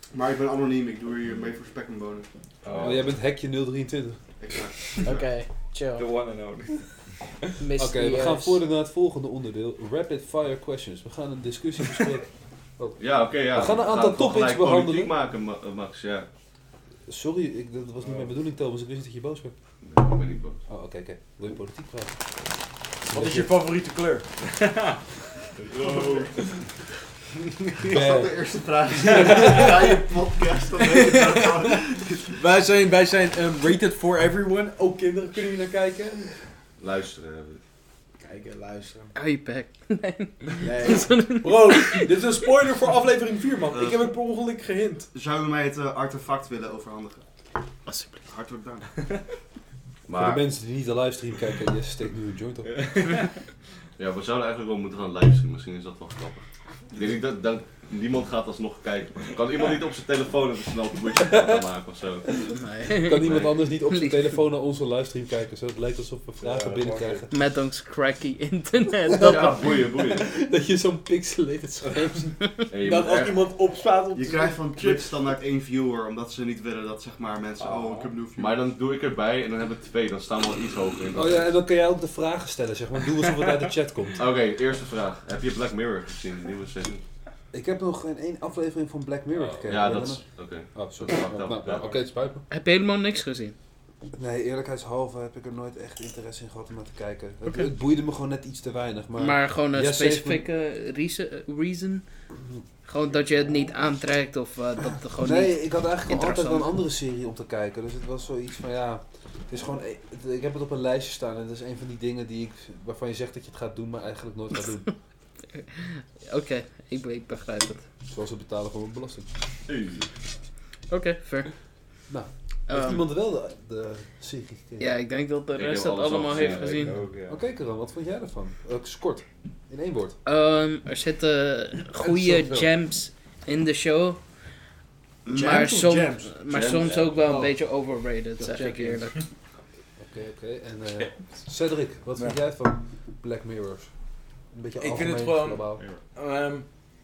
Maar ik ben anoniem, ik doe hier mee voor spek en bonen. Oh, jij bent hekje 023. Exact. Oké, chill. The one and only. Mysterieus. Oké, we gaan voor naar het volgende onderdeel. Rapid fire questions. We gaan een discussie bespreken. Ja, oké, ja. We gaan een aantal het wel topics gelijk politiek behandelen. maken, Ma- eh, Max, ja. Sorry, ik, dat was niet mijn bedoeling Thomas. Ik wist niet dat je boos werd. Nee, ik ben niet boos. Oh, oké, oké. Wil je politiek praten? Wat is je favoriete kleur? Oh. Is dat de eerste vraag? Ga je podcast dan weet ik dat wel. Wij zijn, wij zijn ehm, rated for everyone. Ook kinderen kunnen hier naar kijken. Luisteren. hebben we. Kijken, luisteren. Apex. Nee. Bro, dit is een spoiler voor aflevering 4, man. Ik heb het per ongeluk gehint. Zou je mij het eh, artefact willen overhandigen? Alsjeblieft. Hartelijk dank. Voor de Maar, mensen die niet de livestream kijken, Jesse steekt nu een joint op. ja, we zouden eigenlijk wel moeten gaan livestreamen. Misschien is dat wel grappig. Ik denk niet dat, dat niemand gaat alsnog kijken. maar Kan iemand niet op zijn telefoon even snel Twitch gaan maken of zo? Nee. Kan iemand anders niet op zijn telefoon naar onze livestream kijken? Zo, het lijkt alsof we vragen Ja, binnenkrijgen. Met ons cracky internet. Ja, boeien, boeien. Dat je zo'n pixelated scherm ziet. En je Dat moet als echt- iemand opstaat op Je krijgt van Twitch standaard één viewer, omdat ze niet willen dat zeg maar mensen, oh, ik heb een nieuw viewer. Maar dan doe ik erbij en dan hebben we twee. Dan staan we al iets hoger in. Oh ja, en dan kan jij ook de vragen stellen, zeg maar. Doe alsof het uit de chat komt. Oké, eerste vraag. Heb je Black Mirror gezien, de nieuwe seizoen? Ik heb nog geen één aflevering van Black Mirror gekeken. Oh, ja, dat is... Oké. Oh, sorry. sorry. Nou, nou, nou, Oké, het spijt me. Heb je helemaal niks gezien? Nee, eerlijkheidshalve heb ik er nooit echt interesse in gehad om naar te kijken. Het, Oké. het boeide me gewoon net iets te weinig. Maar, gewoon een Ja, zeker. specifieke reason, Gewoon dat je het niet aantrekt of eh, dat gewoon nee, ik had eigenlijk al altijd wel een interessant. andere serie om te kijken. Dus het was zoiets van ja. Het is gewoon, e- het- ik heb het op een lijstje staan en dat is een van die dingen die ik, waarvan je zegt dat je het gaat doen, maar eigenlijk nooit gaat doen. Oké, ik, ik begrijp het. Zoals het betalen van mijn belasting. Oké, fair. Nou, Ehm, Heeft iemand wel de, de serie gekeken? ja, ik denk dat de Ik rest heb het alles al allemaal gezien, heeft ja, gezien. Ik ook, ja. Oké, Karan, wat vond jij ervan? Eh, kort, in één woord. Ehm, er zitten goede zoveel. gems in de show. Gems maar of soms, gems? maar Gems, soms ja. ook wel een Oh. beetje overrated, Dat zeg check ik ik. eerlijk. Oké, oké. En eh, Cedric, wat vind jij van Black Mirror? Een beetje Ik vind het algemeen, gewoon- globaal. Ehm,